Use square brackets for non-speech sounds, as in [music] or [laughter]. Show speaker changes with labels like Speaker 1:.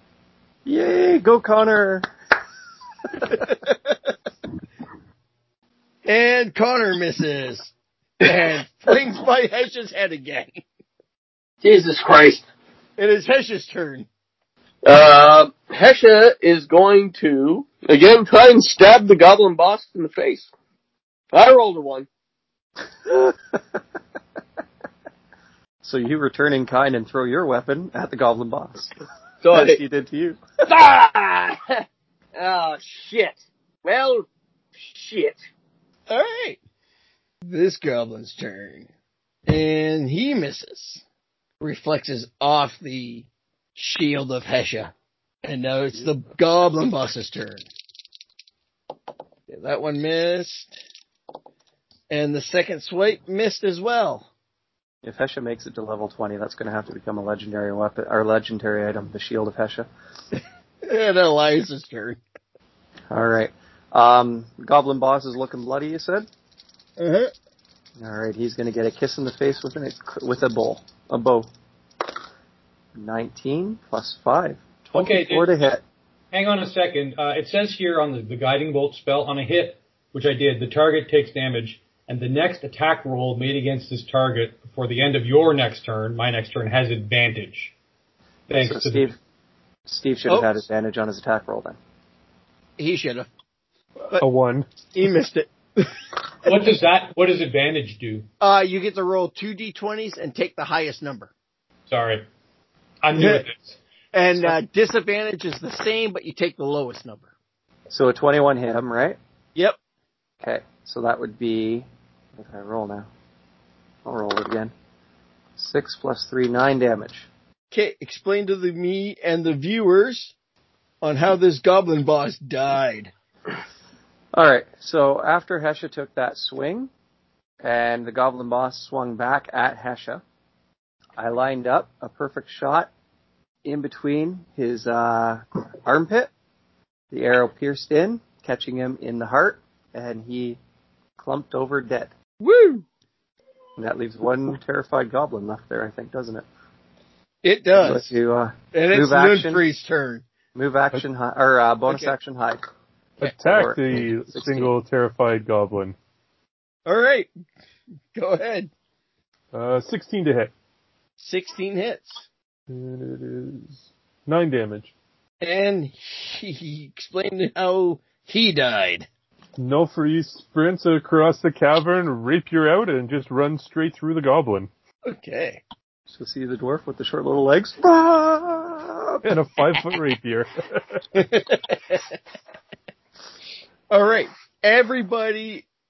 Speaker 1: Yay, go Connor!
Speaker 2: and Connor misses and [laughs] flings by Hesh's head again.
Speaker 3: Jesus Christ.
Speaker 2: It is Hesh's turn.
Speaker 3: Uh, Hesha is going to, again, try and stab the goblin boss in the face. I rolled a one.
Speaker 1: so you return in kind and throw your weapon at the goblin boss.
Speaker 3: So I
Speaker 1: As he did to you.
Speaker 3: [laughs] ah! Oh, shit. Well, shit.
Speaker 2: All right, this goblin's turn, and he misses. Reflexes off the shield of Hesha, and now it's the goblin boss's turn. Yeah, that one missed, and the second swipe missed as well.
Speaker 1: If Hesha makes it to level 20, that's going to have to become a legendary weapon, or legendary item, the Shield of Hesha.
Speaker 2: And Elias's turn.
Speaker 1: Alright. Um, Goblin Boss is looking bloody, you said?
Speaker 2: Uh-huh.
Speaker 1: Alright, he's going to get a kiss in the face with, an, with a bowl. A bow. 19 plus 5.
Speaker 4: Okay,
Speaker 1: 24
Speaker 4: dude.
Speaker 1: to hit.
Speaker 4: Hang on a second. Uh, it says here on the, the guiding bolt spell on a hit, which I did, the target takes damage, and the next attack roll made against this target before the end of your next turn, my next turn, has advantage. Thanks
Speaker 1: So
Speaker 4: to
Speaker 1: Steve, Steve should have
Speaker 2: Oh.
Speaker 1: had advantage on his attack roll then.
Speaker 2: He should have.
Speaker 5: A one.
Speaker 2: He missed it.
Speaker 4: What does that? What does advantage do?
Speaker 2: [laughs] Uh, you get to roll two d20s and take the highest number.
Speaker 4: Sorry, I'm new at this.
Speaker 2: And uh, disadvantage is the same, but you take the lowest number.
Speaker 1: So a 21 hit him, right?
Speaker 2: Yep.
Speaker 1: Okay, so that would be. What did I roll now? I'll roll it again. Six plus three, nine damage.
Speaker 2: Okay, explain to the me and the viewers on how this goblin boss died.
Speaker 1: All right. So after Hesha took that swing, and the Goblin Boss swung back at Hesha, I lined up a perfect shot in between his uh, armpit. The arrow pierced in, catching him in the heart, and he clumped over dead.
Speaker 2: Woo!
Speaker 1: And that leaves one terrified goblin left there, I think, doesn't it?
Speaker 2: It does.
Speaker 1: Unless you uh,
Speaker 2: And it's
Speaker 1: Move action.
Speaker 2: Lundfree's turn.
Speaker 1: move action hi- or uh, bonus
Speaker 2: Okay.
Speaker 1: action hide.
Speaker 5: Attack
Speaker 1: Or-
Speaker 5: the
Speaker 1: 16.
Speaker 5: single terrified goblin.
Speaker 2: All right. Go ahead.
Speaker 5: Uh, 16 to hit.
Speaker 2: 16 hits.
Speaker 5: And it is 9 damage.
Speaker 2: And he, he explained how he died.
Speaker 5: Nelfree sprints across the cavern, rapier out, and just runs straight through the goblin.
Speaker 2: Okay.
Speaker 1: So see the dwarf with the short little legs. Ah!
Speaker 5: And a five foot rapier. [laughs]
Speaker 2: All right. Everybody